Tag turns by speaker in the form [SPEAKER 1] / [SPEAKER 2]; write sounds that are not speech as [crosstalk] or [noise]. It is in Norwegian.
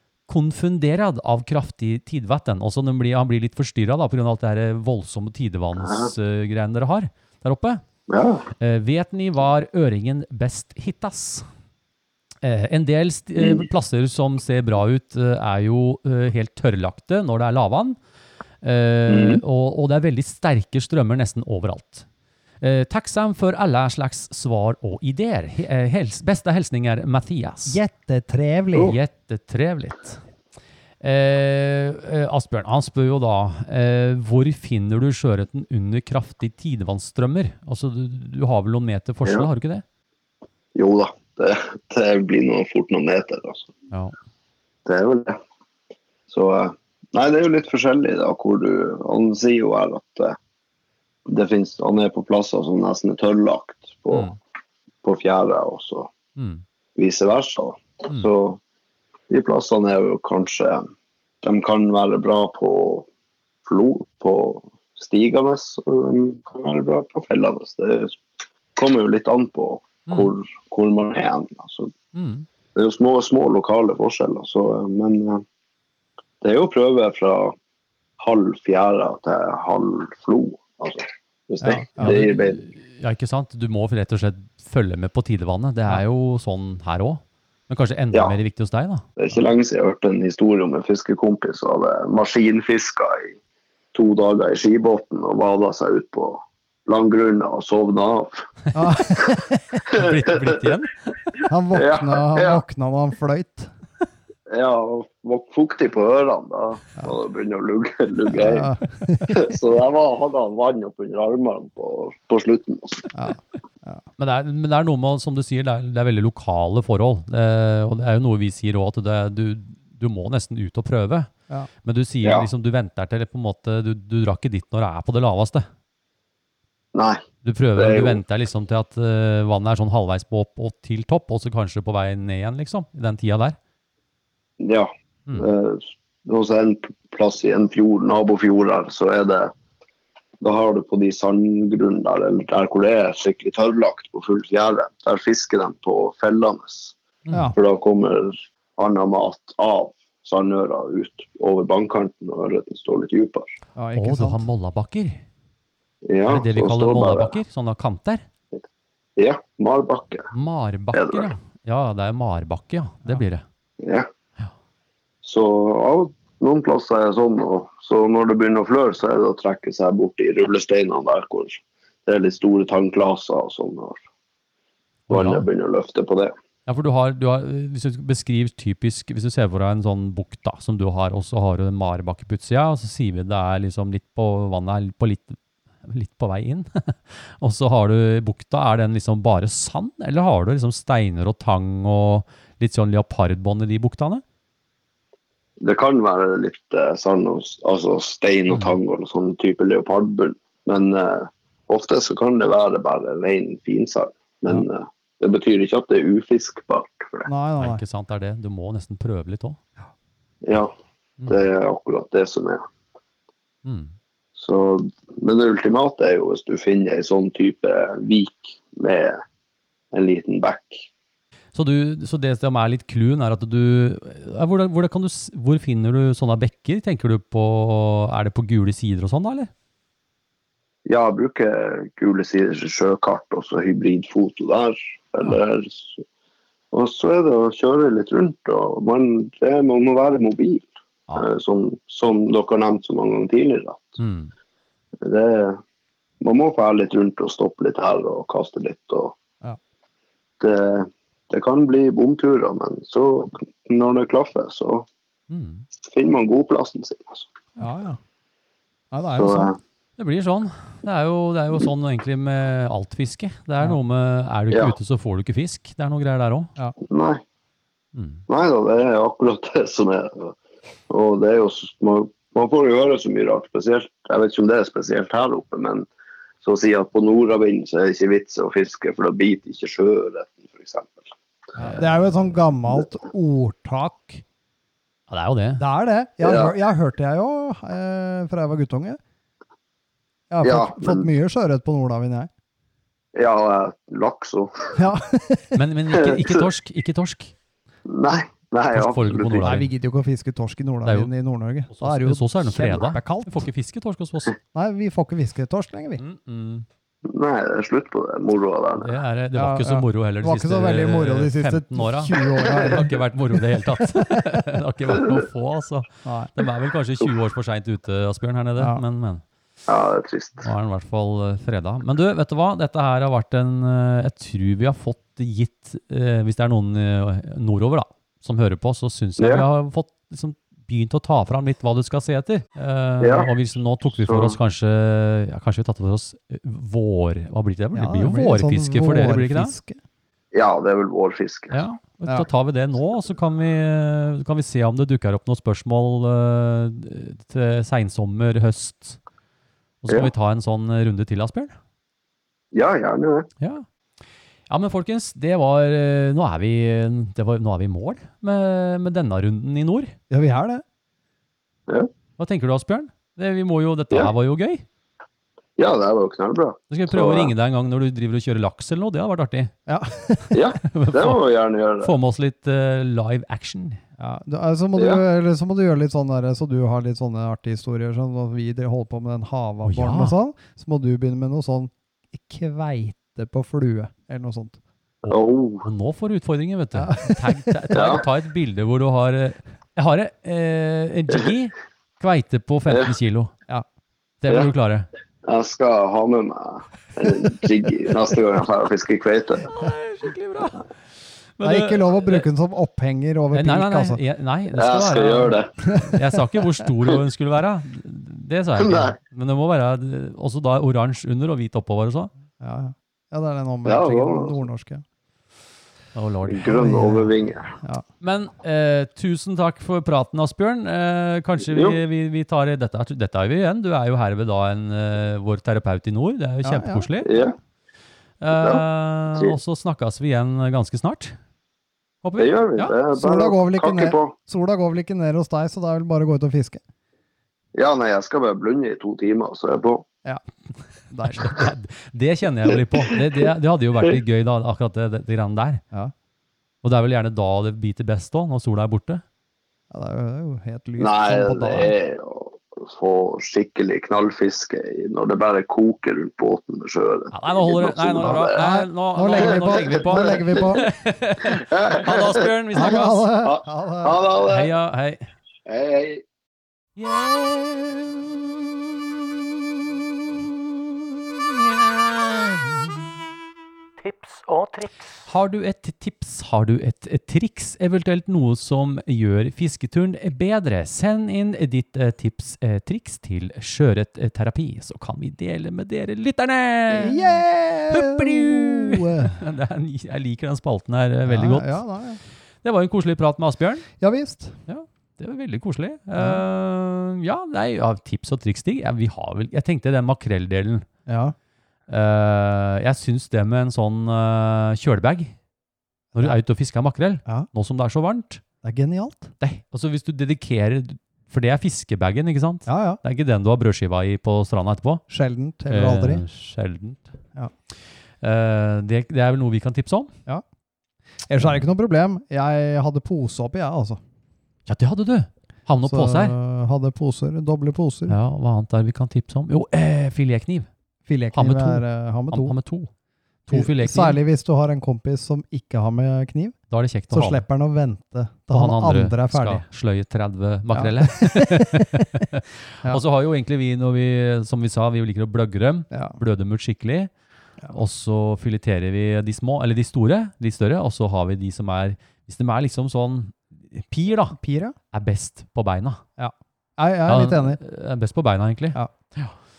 [SPEAKER 1] konfunderad av kraftig tidvann. Også den blir, han blir litt forstyrra pga. alt det her voldsomme tidevannsgreiene dere har der oppe.
[SPEAKER 2] Ja.
[SPEAKER 1] Eh, vet ni var øringen best hittas? Eh, en del st eh, plasser som ser bra ut, eh, er jo eh, helt tørrlagte når det er lavvann. Eh, og, og det er veldig sterke strømmer nesten overalt. Eh, takksam for alle slags svar og ideer. He- eh, hels beste hilsninger Mathias.
[SPEAKER 2] Oh.
[SPEAKER 3] Jettetrevlig.
[SPEAKER 1] Jättetrevlig. Eh, eh, Asbjørn, han spør jo da eh, hvor finner du sjøørreten under kraftig tidevannsstrømmer? Altså, du, du har vel noen meter forskjell,
[SPEAKER 2] Ja.
[SPEAKER 1] har du ikke det?
[SPEAKER 2] Jo da, det, det blir noe fort noen meter. Altså.
[SPEAKER 1] Ja.
[SPEAKER 2] Det er vel det. Så eh, Nei, det er jo litt forskjellig da, hvor du Han sier jo her at eh, det finnes, han er på plasser som nesten er tørrlagt på,
[SPEAKER 1] Mm.
[SPEAKER 2] på fjæra, og så
[SPEAKER 1] Mm.
[SPEAKER 2] vice versa.
[SPEAKER 1] Mm.
[SPEAKER 2] Så de plassene er jo kanskje De kan være bra på flo, på stigende, og de kan være bra på fellende. Det kommer jo litt an på hvor, hvor man er hen. Altså,
[SPEAKER 1] Mm.
[SPEAKER 2] det er jo små, små lokale forskjeller, så, eh, men eh, det er jo prøve fra halv fjæra til halv flo. Altså, hvis det,
[SPEAKER 1] Ja,
[SPEAKER 2] det gir
[SPEAKER 1] men-
[SPEAKER 2] bedre.
[SPEAKER 1] ja, ikke sant? Du må rett og slett følge med på tidevannet. Det er jo sånn her òg. Men kanskje enda
[SPEAKER 2] Ja.
[SPEAKER 1] mer viktig hos deg, da.
[SPEAKER 2] Det er ikke lenge siden jeg hørte en historie om en fiskekompis som hadde maskinfiska i to dager i skibåten og vada seg ut på langgrunna og sovna av.
[SPEAKER 3] Ja.
[SPEAKER 1] Blitt, blitt igjen?
[SPEAKER 2] [laughs]
[SPEAKER 3] Han våkna, han
[SPEAKER 2] Ja, ja.
[SPEAKER 3] våkna da han fløyt.
[SPEAKER 2] ja, og var fuktig på ørene da, da det begynner å lugge. lugge inn.
[SPEAKER 3] Ja,
[SPEAKER 2] [laughs] Så jeg var, hadde han vann oppunder armene på, på slutten. altså.
[SPEAKER 3] ja.
[SPEAKER 1] Men det, er, men det er noe med, som du sier, det er, det er veldig lokale forhold. Eh, og det er jo noe vi sier òg, at det, du, du må nesten ut og prøve.
[SPEAKER 3] Ja.
[SPEAKER 1] Men du sier
[SPEAKER 2] Ja.
[SPEAKER 1] liksom, du venter til på en måte, du, du drar ikke dit når det er på det laveste.
[SPEAKER 2] Nei.
[SPEAKER 1] Du prøver,
[SPEAKER 2] Det er
[SPEAKER 1] du
[SPEAKER 2] jo-
[SPEAKER 1] venter liksom til at eh, vannet er sånn halvveis på opp og til topp, og så kanskje på vei ned igjen, liksom. I den tida der.
[SPEAKER 2] Ja.
[SPEAKER 1] Mm.
[SPEAKER 2] Eh, Hos en plass i en fjord, nabofjord her, så er det Da har du på de sandgrunnene der, eller der hvor det er skikkelig tørrlagt på fullt gjerde, der fisker de på fellene.
[SPEAKER 1] Mm.
[SPEAKER 3] Ja.
[SPEAKER 2] For da kommer annen mat av sandøra ut over bankkanten, og ørreten står litt dypere.
[SPEAKER 3] ja,
[SPEAKER 1] Å,
[SPEAKER 3] ikke
[SPEAKER 1] du har
[SPEAKER 3] sant?
[SPEAKER 1] mollabakker.
[SPEAKER 2] Ja,
[SPEAKER 1] er det det vi
[SPEAKER 2] så
[SPEAKER 1] kaller
[SPEAKER 2] står bare-
[SPEAKER 1] mollabakker? Sånne kanter?
[SPEAKER 2] Ja. Marbakke. Er det
[SPEAKER 1] Marbakker, ja.
[SPEAKER 2] det?
[SPEAKER 1] Ja, det er marbakke, ja. Det blir det.
[SPEAKER 2] Ja.
[SPEAKER 1] Ja.
[SPEAKER 2] Så ja, noen plasser er det sånn. Og, så når det begynner å fløre, så er det å trekke seg bort i rullesteinene der hvor det er litt store tannglaser og sånn. Og vannet
[SPEAKER 1] Ja.
[SPEAKER 2] begynner å løfte på det.
[SPEAKER 1] Ja, for du har, du har Hvis du beskriver typisk Hvis du ser for deg en sånn bukt da, som du har, og så har du en marebakke på utsida, og så sier vi det er liksom litt på vannet er på litt, litt på vei inn. [laughs] og så har du bukta. Er den liksom bare sand, eller har du liksom steiner og tang og litt sånn leopardbånd i de buktene?
[SPEAKER 2] Det kan være litt eh, sand, og, s- altså stein og tang og sånn type leopardbunn. Men eh, ofte så kan det være bare ren finsand. Men eh, det betyr ikke at det er ufiskbart. For det.
[SPEAKER 3] Nei, nei,
[SPEAKER 1] Er
[SPEAKER 3] nei.
[SPEAKER 1] ikke sant, det er det? Du må nesten prøve litt òg.
[SPEAKER 2] Ja, det er akkurat det som er.
[SPEAKER 1] Mm.
[SPEAKER 2] Så, men det ultimate er jo hvis du finner ei sånn type vik med en liten bekk.
[SPEAKER 1] Så, du, så det som er litt clouen, er at du ja, hvordan, hvordan kan du s- Hvor finner du sånne bekker? Tenker du på Er det på gule sider og sånn, da, eller?
[SPEAKER 2] Ja, jeg bruker gule sider til sjøkart og så hybridfoto der. Eller, og så er det å kjøre litt rundt. og Man, det, man må være mobil,
[SPEAKER 1] Ja.
[SPEAKER 2] eh, som, som dere har nevnt så mange ganger tidligere.
[SPEAKER 1] Mm.
[SPEAKER 2] Det, man må fære litt rundt og stoppe litt her og kaste litt. Og
[SPEAKER 3] Ja.
[SPEAKER 2] det, det kan bli bomturer, men så, når det klaffer, så
[SPEAKER 1] Mm.
[SPEAKER 2] finner man godplassen sin. Altså.
[SPEAKER 3] Ja, ja. Nei, det er
[SPEAKER 2] Så, eh,
[SPEAKER 3] jo sånn.
[SPEAKER 1] Det blir sånn. Det er jo, det er jo sånn egentlig med alt fiske. Det er
[SPEAKER 3] Ja.
[SPEAKER 1] noe med Er du ikke
[SPEAKER 2] Ja.
[SPEAKER 1] ute, så får du ikke fisk. Det er noe greier der òg.
[SPEAKER 2] nei,
[SPEAKER 1] Mm.
[SPEAKER 2] nei da, det er akkurat det som er Og det er jo s- Man, man får jo høre så mye rart, spesielt Jeg vet ikke om det er spesielt her oppe, men så å si at på nordavind så er det ikke vits å fiske, for da biter ikke sjøørreten, f.eks.
[SPEAKER 3] Det er jo et sånn gammelt ordtak.
[SPEAKER 1] Ja, det er jo det.
[SPEAKER 3] Det er det. Jeg, har
[SPEAKER 2] Ja.
[SPEAKER 3] hør- jeg hørte jeg jo eh, fra jeg var guttunge. Jeg har
[SPEAKER 2] Ja,
[SPEAKER 3] fått,
[SPEAKER 2] men-
[SPEAKER 3] fått mye sjøørret på Nordavind, jeg. [laughs]
[SPEAKER 2] Ja, eh, laks og
[SPEAKER 3] Ja.
[SPEAKER 1] Men, men ikke, ikke torsk. Ikke torsk.
[SPEAKER 2] [laughs] Nei, nei,
[SPEAKER 1] Torsk foregår på
[SPEAKER 2] absolutt
[SPEAKER 1] Nordavind.
[SPEAKER 2] ikke.
[SPEAKER 3] Nei, vi gidder jo ikke å fiske torsk i Nordavind i Nord-Norge.
[SPEAKER 1] Hos
[SPEAKER 3] Da
[SPEAKER 1] oss
[SPEAKER 3] er det
[SPEAKER 1] hos
[SPEAKER 3] jo
[SPEAKER 1] oss er det noe fredag.
[SPEAKER 3] kjempekaldt.
[SPEAKER 1] Vi får ikke fisketorsk hos oss.
[SPEAKER 3] Nei, vi får ikke fiske torsk lenger, vi.
[SPEAKER 1] Mm, mm.
[SPEAKER 2] Nei, det er slutt på det moroa der.
[SPEAKER 1] Det, er, det
[SPEAKER 3] Ja,
[SPEAKER 1] var ikke så
[SPEAKER 3] ja.
[SPEAKER 1] moro heller
[SPEAKER 3] Det
[SPEAKER 1] de
[SPEAKER 3] var ikke
[SPEAKER 1] siste
[SPEAKER 3] så veldig moro de siste
[SPEAKER 1] 15 åra.
[SPEAKER 3] 20 åra.
[SPEAKER 1] [laughs] Det har ikke vært moro i det hele
[SPEAKER 3] [laughs]
[SPEAKER 1] tatt. [laughs] Det har ikke vært noe få, altså.
[SPEAKER 3] Nei.
[SPEAKER 1] De er vel kanskje 20 år for seint ute, Asbjørn, her nede.
[SPEAKER 3] Ja.
[SPEAKER 1] Men, men.
[SPEAKER 2] Ja, det er trist.
[SPEAKER 1] Nå er den i hvert fall eh, freda. Men du, vet du hva? Dette her har vært en eh, Jeg tror vi har fått gitt eh, Hvis det er noen eh, nordover da, som hører på, så syns jeg
[SPEAKER 2] Ja.
[SPEAKER 1] vi har fått liksom, begynt å ta fram litt hva du skal se etter. Eh,
[SPEAKER 2] Ja.
[SPEAKER 1] Og hvis, nå tok vi for
[SPEAKER 2] Så-
[SPEAKER 1] oss kanskje ja, Kanskje vi har tatt for oss eh, vår... Hva blir det? Det
[SPEAKER 3] Ja,
[SPEAKER 1] blir jo
[SPEAKER 3] litt sånn
[SPEAKER 1] vårfiske for dere, blir det ikke det?
[SPEAKER 3] vårfiske.
[SPEAKER 2] Ja, det er vel vårfiske.
[SPEAKER 1] Ja. og
[SPEAKER 3] Ja.
[SPEAKER 1] Da tar vi det nå, og så kan vi, eh, kan vi se om det dukker opp noen spørsmål eh, til seinsommer, høst. Og så
[SPEAKER 2] Ja.
[SPEAKER 1] skal vi ta en sånn runde til, Asbjørn.
[SPEAKER 2] Ja, gjerne det.
[SPEAKER 1] Ja. ja, men folkens, det var, eh, nå, er vi, det var, nå er vi i mål med, med denne runden i nord.
[SPEAKER 3] Ja, vi er det.
[SPEAKER 1] Hva tenker du, Asbjørn? Det, vi må jo, dette
[SPEAKER 2] Ja.
[SPEAKER 1] her var jo gøy.
[SPEAKER 2] Ja, det var jo knallbra.
[SPEAKER 1] Så skal vi prøve å
[SPEAKER 2] Så, ja.
[SPEAKER 1] ringe deg en gang når du driver og kjører laks eller noe. Det hadde vært artig.
[SPEAKER 3] Ja.
[SPEAKER 2] Ja, det må
[SPEAKER 1] få,
[SPEAKER 2] vi gjerne gjøre.
[SPEAKER 1] få med oss litt eh, live action.
[SPEAKER 3] Ja, du, eh, så, må du,
[SPEAKER 2] Ja.
[SPEAKER 3] eller så må du gjøre litt sånn der, så du har litt sånne artige historier. Sånn, at vi dere holder på med den
[SPEAKER 1] Å,
[SPEAKER 3] havabboren
[SPEAKER 1] ja.
[SPEAKER 3] og sånn. Så må du begynne med noe sånn kveite på flue, eller noe sånt.
[SPEAKER 2] Oh,
[SPEAKER 1] Og nå får du utfordringer, vet du. Tagg- ta, ta,
[SPEAKER 2] Ja.
[SPEAKER 1] ta et bilde hvor du har eh, Jeg har eh, en jiggy kveite på 15 kilo.
[SPEAKER 3] Ja.
[SPEAKER 1] Det vil
[SPEAKER 2] Ja.
[SPEAKER 1] du klare.
[SPEAKER 2] jeg skal ha med meg en jiggy neste gang jeg drar og fisker kveite.
[SPEAKER 1] Skikkelig bra.
[SPEAKER 3] Det er ikke lov å bruke den som opphenger
[SPEAKER 1] Nei,
[SPEAKER 3] over pik,
[SPEAKER 1] nei, nei,
[SPEAKER 3] altså.
[SPEAKER 1] jeg- nei det skal
[SPEAKER 2] Jeg skal
[SPEAKER 1] være-
[SPEAKER 2] gjøre det.
[SPEAKER 1] Jeg sa ikke hvor stor den skulle være. Det sa jeg ikke.
[SPEAKER 2] Nei.
[SPEAKER 1] Men det må være eh, også da oransje under og hvit oppover og så.
[SPEAKER 3] Ja, ja. ja, det er den
[SPEAKER 2] Ja, det
[SPEAKER 3] omveltingen.
[SPEAKER 2] var-
[SPEAKER 3] Nordnorske.
[SPEAKER 1] Oh, lord.
[SPEAKER 2] Grønn overvinge.
[SPEAKER 1] Men eh, tusen takk for praten, Asbjørn. Eh, kanskje vi,
[SPEAKER 2] Jo.
[SPEAKER 1] vi, vi tar dette, er- dette er vi igjen. Du er jo herved da en, eh, vår terapeut i nord. Det er jo
[SPEAKER 3] Ja, ja.
[SPEAKER 1] kjempekoselig.
[SPEAKER 2] Ja,
[SPEAKER 1] Eh,
[SPEAKER 2] Ja.
[SPEAKER 1] og så snakkes vi igjen ganske snart. Håper
[SPEAKER 2] det
[SPEAKER 1] vi.
[SPEAKER 2] gjør vi.
[SPEAKER 1] Ja.
[SPEAKER 2] Det er
[SPEAKER 3] Sola
[SPEAKER 2] bare
[SPEAKER 3] går
[SPEAKER 2] å
[SPEAKER 3] vel ikke
[SPEAKER 2] kakke
[SPEAKER 3] ned?
[SPEAKER 2] på.
[SPEAKER 3] Sola går vel ikke ned hos deg, så det er vel bare å gå ut og fiske.
[SPEAKER 2] Ja, nei, jeg skal bare blunde i to timer, så er jeg på.
[SPEAKER 3] Deilig.
[SPEAKER 1] Det kjenner jeg jo litt på. Det, det, det hadde jo vært litt gøy, da, akkurat det, det, det greiene der.
[SPEAKER 3] Ja.
[SPEAKER 1] Og det er vel gjerne da det biter best òg, når sola er borte.
[SPEAKER 3] Ja, det er jo- det er jo helt lyst.
[SPEAKER 2] Nei,
[SPEAKER 3] sånn på
[SPEAKER 2] det
[SPEAKER 3] dagen.
[SPEAKER 2] er å få skikkelig knallfiske i- når det bare koker rundt båten med sjøørret.
[SPEAKER 1] Ja, nei, nå holder det. Nei, nå er det bra. Nei, nå,
[SPEAKER 3] Nå legger vi
[SPEAKER 1] nå,
[SPEAKER 3] på.
[SPEAKER 1] nå legger vi på.
[SPEAKER 3] Nå legger vi på.
[SPEAKER 1] Ha det, Asbjørn. Vi
[SPEAKER 3] Ha det,
[SPEAKER 1] snakkes.
[SPEAKER 3] ha det. Ha det.
[SPEAKER 2] Ha det, alle.
[SPEAKER 1] Heia, hei.
[SPEAKER 2] Hei, hei.
[SPEAKER 4] Tips og triks.
[SPEAKER 1] Har du et tips, har du et, et triks, eventuelt noe som gjør fisketuren bedre, send inn ditt eh, tips, eh, triks til Sjøørretterapi, så kan vi dele med dere lytterne! Huppedu!
[SPEAKER 3] Yeah!
[SPEAKER 1] Det er, en- jeg liker den spalten her eh, veldig
[SPEAKER 3] Ja,
[SPEAKER 1] godt.
[SPEAKER 3] Ja, da, ja.
[SPEAKER 1] Det var jo en koselig prat med Asbjørn.
[SPEAKER 3] ja visst.
[SPEAKER 1] Det var veldig koselig. Eh, ja, nei, ja, tips og triks, Stig. Ja, vi har vel, jeg tenkte den makrelldelen.
[SPEAKER 3] Ja.
[SPEAKER 1] Eh, jeg syns det med en sånn eh, kjølebag når du er ute og fisker makrell,
[SPEAKER 3] Ja.
[SPEAKER 1] nå som det er så varmt
[SPEAKER 3] Det er genialt.
[SPEAKER 1] Nei, altså hvis du dedikerer For det er fiskebagen, ikke sant?
[SPEAKER 3] Ja, ja.
[SPEAKER 1] Det er ikke den du har brødskiva i på stranda etterpå.
[SPEAKER 3] Sjeldent eller aldri.
[SPEAKER 1] Eh, sjeldent.
[SPEAKER 3] Ja.
[SPEAKER 1] Eh, det, det er vel noe vi kan tipse om?
[SPEAKER 3] Ellers er det ikke noe problem. Jeg hadde pose oppi, jeg, altså.
[SPEAKER 1] Ja, det hadde du! Havn opp
[SPEAKER 3] Så,
[SPEAKER 1] pose her.
[SPEAKER 3] øh, Hadde poser. Doble poser.
[SPEAKER 1] Ja, hva annet er det vi kan tipse om? Jo, eh, filetkniv. Ha med
[SPEAKER 3] Filetkniv
[SPEAKER 1] to.
[SPEAKER 3] er øh, ha med
[SPEAKER 1] Han
[SPEAKER 3] to.
[SPEAKER 1] har med to. To filetkniv.
[SPEAKER 3] Særlig hvis du har en kompis som ikke har med kniv,
[SPEAKER 1] Da er det kjekt
[SPEAKER 3] så
[SPEAKER 1] å ha med.
[SPEAKER 3] slipper han å vente til
[SPEAKER 1] Og
[SPEAKER 3] han andre, er ferdig.
[SPEAKER 1] skal sløye 30 makreller.
[SPEAKER 3] [laughs] Ja.
[SPEAKER 1] Og så har jo egentlig vi, når vi, som vi sa, vi liker å bløgge dem.
[SPEAKER 3] Ja.
[SPEAKER 1] Bløde dem ut skikkelig.
[SPEAKER 3] Ja.
[SPEAKER 1] Og så fileterer vi de små, eller de store, de større. Og så har vi de som er Hvis de er liksom sånn Pier, da,
[SPEAKER 3] Pir, ja.
[SPEAKER 1] er best på beina.
[SPEAKER 3] Jeg, jeg er litt enig.
[SPEAKER 1] Er best på beina, egentlig.
[SPEAKER 3] Ja.